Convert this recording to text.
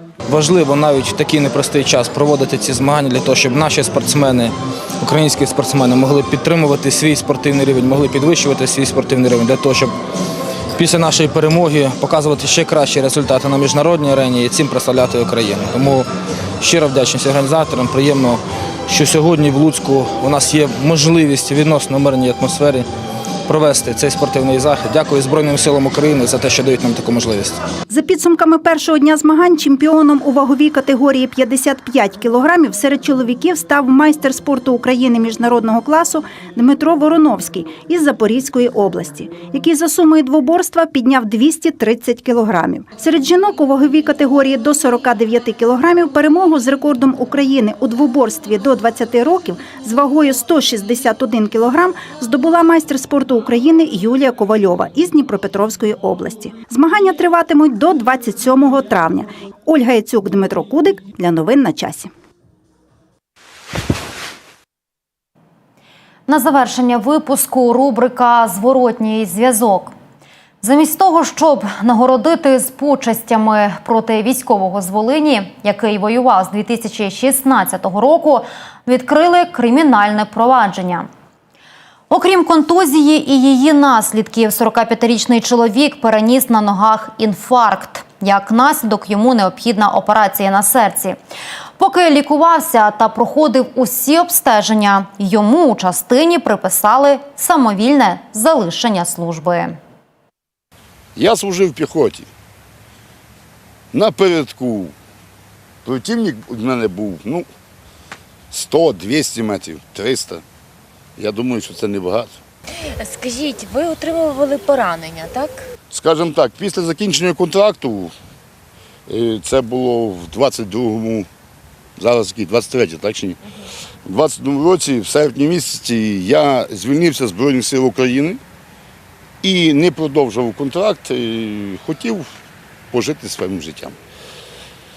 Важливо навіть в такий непростий час проводити ці змагання для того, щоб наші спортсмени, українські спортсмени, могли підтримувати свій спортивний рівень, могли підвищувати свій спортивний рівень для того, щоб після нашої перемоги показувати ще кращі результати на міжнародній арені і цим прославляти Україну. Тому щиро вдячність організаторам. Приємно, що сьогодні в Луцьку у нас є можливість відносно мирній атмосфері провести цей спортивний захід. Дякую Збройним силам України за те, що дають нам таку можливість. За підсумками першого дня змагань чемпіоном у ваговій категорії 55 кілограмів серед чоловіків став майстер спорту України міжнародного класу Дмитро Вороновський із Запорізької області, який за сумою двоборства підняв 230 кілограмів. Серед жінок у ваговій категорії до 49 кілограмів перемогу з рекордом України у двоборстві до 20 років з вагою 161 кілограм здобула майстер спорту України Юлія Ковальова із Дніпропетровської області. Змагання триватимуть до 27 травня. Ольга Яцюк, Дмитро Кудик для новин на часі. На завершення випуску рубрика Зворотній зв'язок. Замість того, щоб нагородити з почестями проти військового з Волині, який воював з 2016 року, відкрили кримінальне провадження. Окрім контузії і її наслідків, 45-річний чоловік переніс на ногах інфаркт. Як наслідок йому необхідна операція на серці. Поки лікувався та проходив усі обстеження, йому у частині приписали самовільне залишення служби. Я служив в піхоті. Напередку. Противник у мене був ну, 100, 200 метрів, 300. Я думаю, що це небагато. Скажіть, ви отримували поранення, так? Скажімо так, після закінчення контракту, е, це було в 22-му, зараз який, 23 так чи ні? У 22-му році, в серпні місяці, я звільнився з Збройних сил України і не продовжував контракт, е, хотів пожити своїм життям.